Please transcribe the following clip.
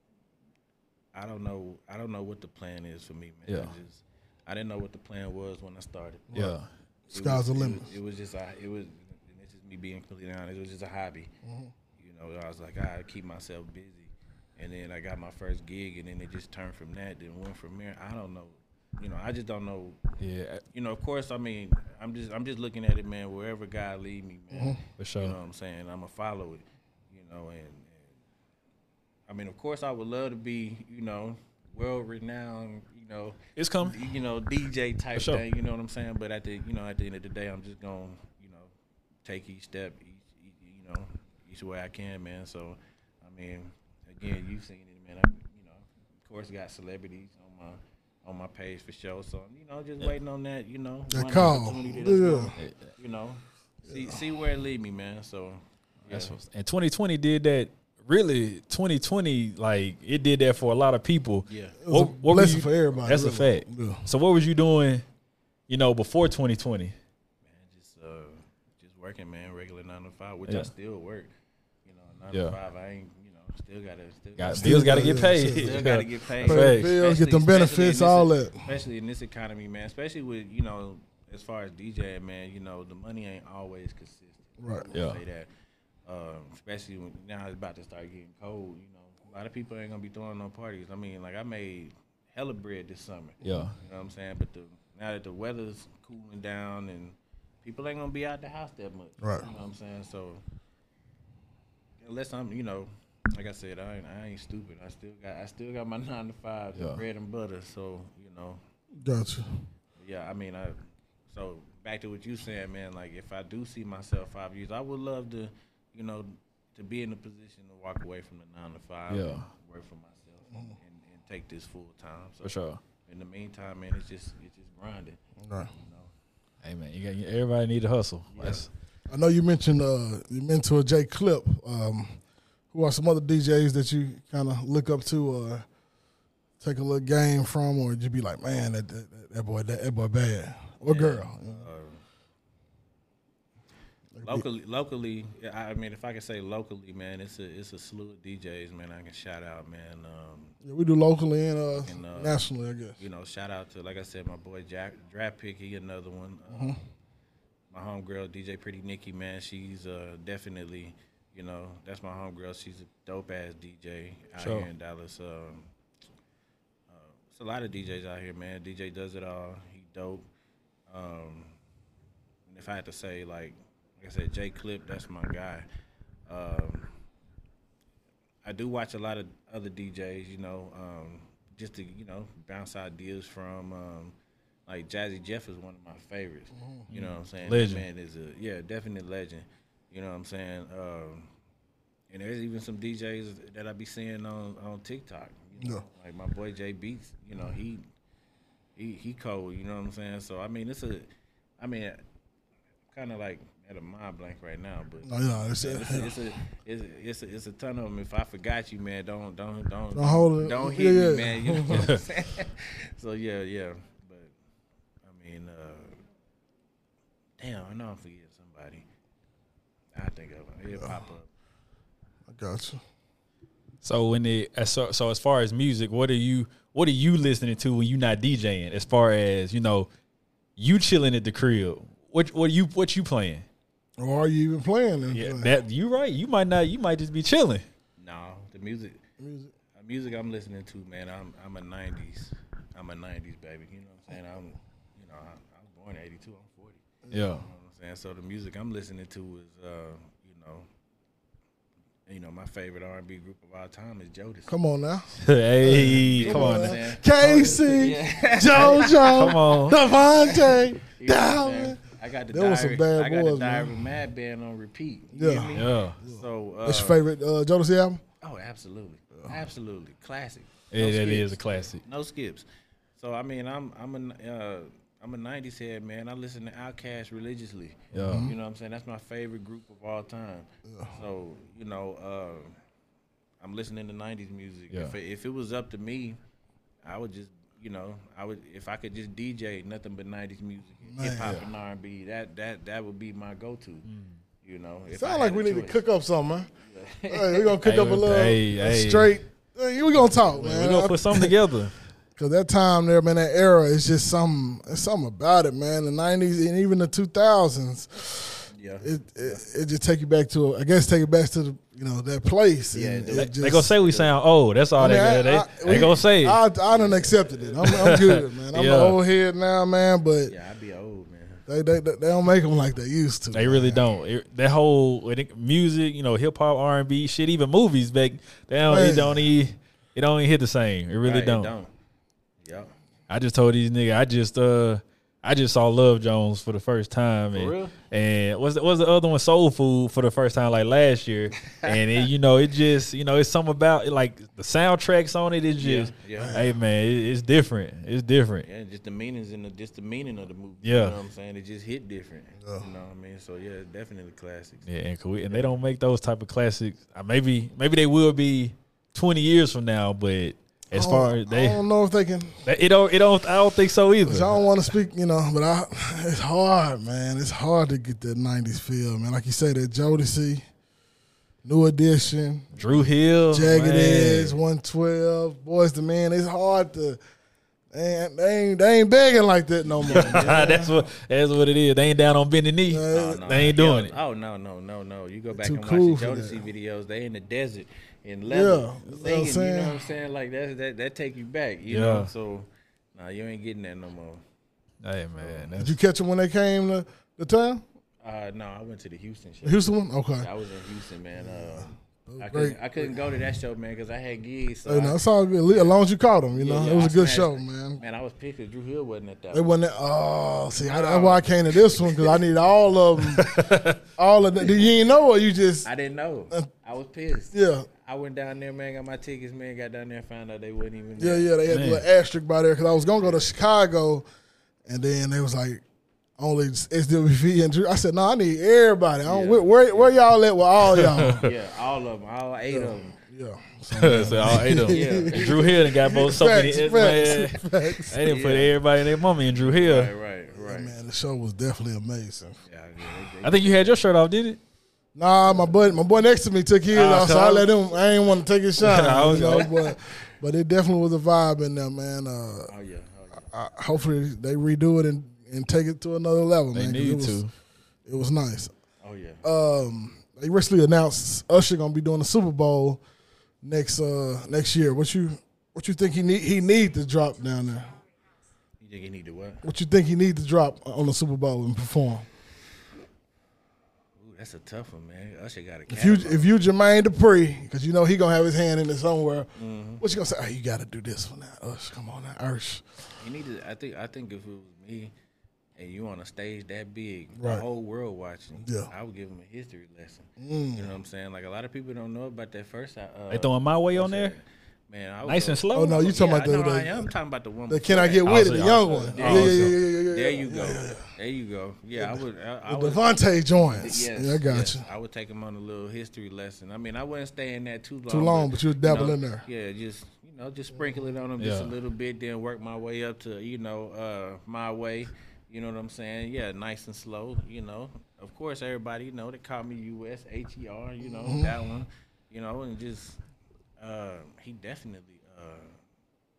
I don't know. I don't know what the plan is for me, man. I, Yeah. just, I didn't know what the plan was when I started. Yeah. It Sky's was- the it limit. was- It was just a, it was and this is me being completely honest. It was just a hobby. Mm-hmm. You know, I was like I gotta keep myself busy, and then I got my first gig, and then it just turned from that, then went from there. I don't know. You know, I just don't know. Yeah. You know, of course, I mean, I'm just I'm just looking at it, man. Wherever God lead me, man. Mm-hmm. For sure. You know what I'm saying? I'm gonna follow it. You know, and, and I mean, of course, I would love to be, you know, world renowned, you know, It's coming. you know, DJ type sure. thing. You know what I'm saying? But at the, you know, at the end of the day, I'm just gonna, you know, take each step, each, each you know, each way I can, man. So, I mean, again, you've seen it, man. I, you know, of course, got celebrities on my on my page for sure. So, you know, just waiting on that, you know, That one call. opportunity that's Yeah. gonna, you know, see see where it lead me, man. So, That's what, and 2020 did that. Really, 2020 like it did that for a lot of people. Yeah. It was a were blessing you- for everybody, That's really. a fact. Yeah. So what was you doing? You know, before 2020. man, just uh, just working, man, regular nine to five, which Yeah. I still work. You know, nine Yeah. to five, I ain't, you know, still gotta still Got Still bills got to gotta- get paid. Still gotta get paid. Pay the Facts. bills, get Especially- them benefits, especially in all this- that. Especially in this economy, man. Especially with you know, as far as DJing, man, you know, the money ain't always consistent. Right. I will Yeah. Say that. Um, especially when now it's about to start getting cold. You know, a lot of people ain't gonna be throwing no parties. I mean, like I made hella bread this summer. Yeah. You know what I'm saying? But the now that the weather's cooling down and people ain't gonna be out the house that much. Right. You know what I'm saying? So unless I'm, you know, like I said, I ain't, I ain't stupid. I still got I still got my nine to five, Yeah. bread and butter. So you know, Gotcha. yeah. I mean, I so back to what you saying, man. Like if I do see myself five years, I would love to, you know, to be in a position to walk away from the nine to five, Yeah. and work for myself, and, and take this full time. So For sure. in the meantime, man, it's just it's just grinding. Right. You know, Hey man, you got everybody need to hustle. That's I know you mentioned uh, your mentor Jay Clip. Um, who are some other DJs that you kind of look up to or take a little game from, or you be like, man, that that, that- that boy, that, that boy bad or girl? you know? locally, locally, yeah, I I mean, if I can say locally, man, it's a it's a slew of DJs, man. I can shout out, man. Um, Yeah, we do locally and, uh, And, uh, nationally, I guess. you know, shout out to like I said, my boy Jack Draft Pick, he another one. Uh, My homegirl DJ Pretty Nikki, man, she's uh, definitely, you know, that's my homegirl. She's a dope ass DJ out Sure. here in Dallas. Um, uh, it's a lot of DJs out here, man. DJ does it all. He dope. Um, and if I had to say, like, like I said, Jay Clip, that's my guy. Um, I do watch a lot of other DJs, you know, um, just to you know bounce ideas from. Um, like Jazzy Jeff is one of my favorites. You know what I'm saying? That Legend. man is a yeah, definite legend. You know what I'm saying? Um, and there's even some DJs that I be seeing on on TikTok. You know? Like my boy Jay Beats, you know he he he cold. You know what I'm saying? So I mean, it's a, I mean, kind of like at a mind blank right now, but No, no, it's, it's a, it's a it's a it's a it's a ton of them. If I forgot you, man, don't don't don't Don't hold it. Don't Yeah, hit yeah. me, man. You know what I'm saying? so yeah, yeah. But I mean, uh, damn, I know I'm forgetting somebody. I think of it. It'll pop up. I got you. so when they as so, so as far as music, what are you what are you listening to when you not DJing? As far as you know, you chilling at the crib. What what you what you playing? Or are you even playing? And Yeah, playing? that you right. You might not. You might just be chilling. No, the music, music, music I'm listening to, man. I'm I'm a '90s, I'm a '90s baby. You know what I'm saying? I'm, you know, I, I was born in '82. I'm 40. Yeah, You know what I'm saying? So the music I'm listening to is, uh, you know, you know, my favorite R&B group of all time is Jodeci. Come on now, hey, come on, You know now. what I'm saying? Casey, Yeah. JoJo, come on. Devontae, You know what I'm saying? Dowling. I got the There diary. was some bad I got boys, the diary man. of Mad Band on repeat. You Yeah. yeah. Me? Yeah, So uh, That's your favorite uh, Jodeci album? Oh, absolutely, absolutely, classic. yeah, No that is skips. a classic. No skips. So I mean, I'm I'm a uh, I'm a '90s head man. I listen to Outkast religiously. Yeah. Mm-hmm. You know what I'm saying? That's my favorite group of all time. So you know, uh, I'm listening to '90s music. Yeah. If, it, if it was up to me, I would just you know I would if I could just DJ nothing but '90s music, hip hop and R&B. That that that would be my go-to. You know, if I Mm. Sound had like a we need choice. to cook up something, man. hey, we gonna cook Hey, up a little hey, hey. straight. Hey, we gonna talk, man. We're gonna put something together. Cause that time there, man, that era is just something. It's something about it, man. The '90s and even the 2000s. Yeah. It it, it just take you back to, I guess, take you back to the, you know, that place. Yeah, And they- it they They gonna say we sound old. That's all I mean, I- they they, I- they we- gonna say. It. I, I done accepted it. I'm, I'm good, man. I'm Yeah. an old head now, man. But Yeah, I'd be old man. They, they they they don't make them like they used to. They really don't. It, that whole with it- music, you know, hip hop, R and B, shit, even movies back. They don't. It Man. don't. e- It don't even hit the same. It really Right, it don't. don't. Yep. I just told these niggas. I just uh. I just saw Love Jones for the first time, and real? and was the, was the other one Soul Food for the first time like last year, and it, you know it just you know it's something about it, like the soundtracks on it. It's just yeah. hey man, it, it's different. It's different. Yeah, just the meanings and the just the meaning of the movie. Yeah. You know what I'm saying? It just hit different. You know what I mean? So yeah, definitely classics. Yeah, and Kuwait, and they don't make those type of classics. Uh, Maybe maybe they will be twenty years from now, but as I don't- far as Oh, I they, don't know if they can. they, it don't, it don't, I don't think so either. I don't want to speak, you know, but I, it's hard, man. It's hard to get that '90s feel, man. Like you say, that Jodeci, New Edition, Drew Hill, Oh, Jagged man. Edge, 112, Boys the Man. It's hard to. And they ain't, they ain't begging like that no more. man. that's what that's what it is. They ain't down on bending knee. Yeah. No, they ain't yeah, doing it. Oh no, no, no, no! You go back too and cool watch the for Jodeci that. videos. They in the desert in leather, you know what I'm singing. You know saying? what I'm saying? Like that, that, that take you back. You Yeah. know. So, nah, you ain't getting that no more. Hey man, Did that's, you catch them when they came to the town? Uh, no, I went to the Houston show. The Houston one? Okay. I was in Houston, man. Uh, I great. couldn't, I couldn't go to that show, man, because I had gigs. So Hey, I- no, it's all good. As long as you caught them, you know. yeah, it was I a good smashed show, it. man. man, I was picked. 'cause Drew Hill wasn't at that. It one. wasn't. that- Oh, see, I, that's why I came to this one because I need all of them. all of them. You ain't know or you just I didn't know. I was pissed. yeah, I went down there, man, got my tickets, man, got down there, found out they wasn't even. yeah, there. yeah. They had a little asterisk by there because I was gonna go to Chicago, and then they was like. Only SWV and Drew. I said, no, I need everybody. I don't, Yeah. where, where, where y'all at with all y'all? Yeah, all of them, all eight of them. yeah. So, so all eight of them. Yeah. Drew Hill and got both so many. facts, Man, facts, facts. they didn't put Yeah. everybody and their mommy in Drew Hill. Right, right, right. Yeah, Man, the show was definitely amazing. yeah, they- I think you had your shirt off, did it? Nah, my buddy, my boy next to me took his Ah, off, so so- I let him. I ain't want to take his shine, I was you know, but but it definitely was a vibe in there, man. Uh, oh yeah, oh, yeah. I, hopefully they redo it and, and take it to another level, They man. 'cause need it was, to. It was nice. Oh yeah. Um, they recently announced Usher gonna be doing the Super Bowl next uh next year. What you what you think he need he need to drop down there? you think he need to what? What you think he need to drop on the Super Bowl and perform? Ooh, that's a tough one, man. Usher got a If you catalog. if you Jermaine Dupri, because you know he gonna have his hand in it somewhere. Mm-hmm. What you gonna say? Oh, you got to do this one now. Ush, come on now, Ush. He need to. I think. I think if it was me, and you on a stage that big, Right. the whole world watching, Yeah. Mm. I would give him a history lesson. You know what I'm saying? Like a lot of people don't know about that first. Uh, They throwing my way on Usher. there, Man, I was nice a- and slow. Oh, Oh no, you talking Yeah, about the, I know I the, am talking about the one. the before Can I that. Get With It, Also, the yeah. young one. Yeah, yeah, Also. yeah, yeah, yeah, yeah, Oh, There yeah. you go. There you go. Yeah, I would. I, I would. Devontae joins. Yes, yeah, I got yes. you. I would take him on a little history lesson. I mean, I wasn't staying that too long. Too long, but you would dabble know, in there. Yeah, just you know, just sprinkle it on him just a Yeah. little bit, then work my way up to you know uh, my way. You know what I'm saying? Yeah, nice and slow. You know, of course, everybody you know they call me U.S. H.E.R. E You know Mm-hmm. that one. You know, and just uh, he definitely. Uh,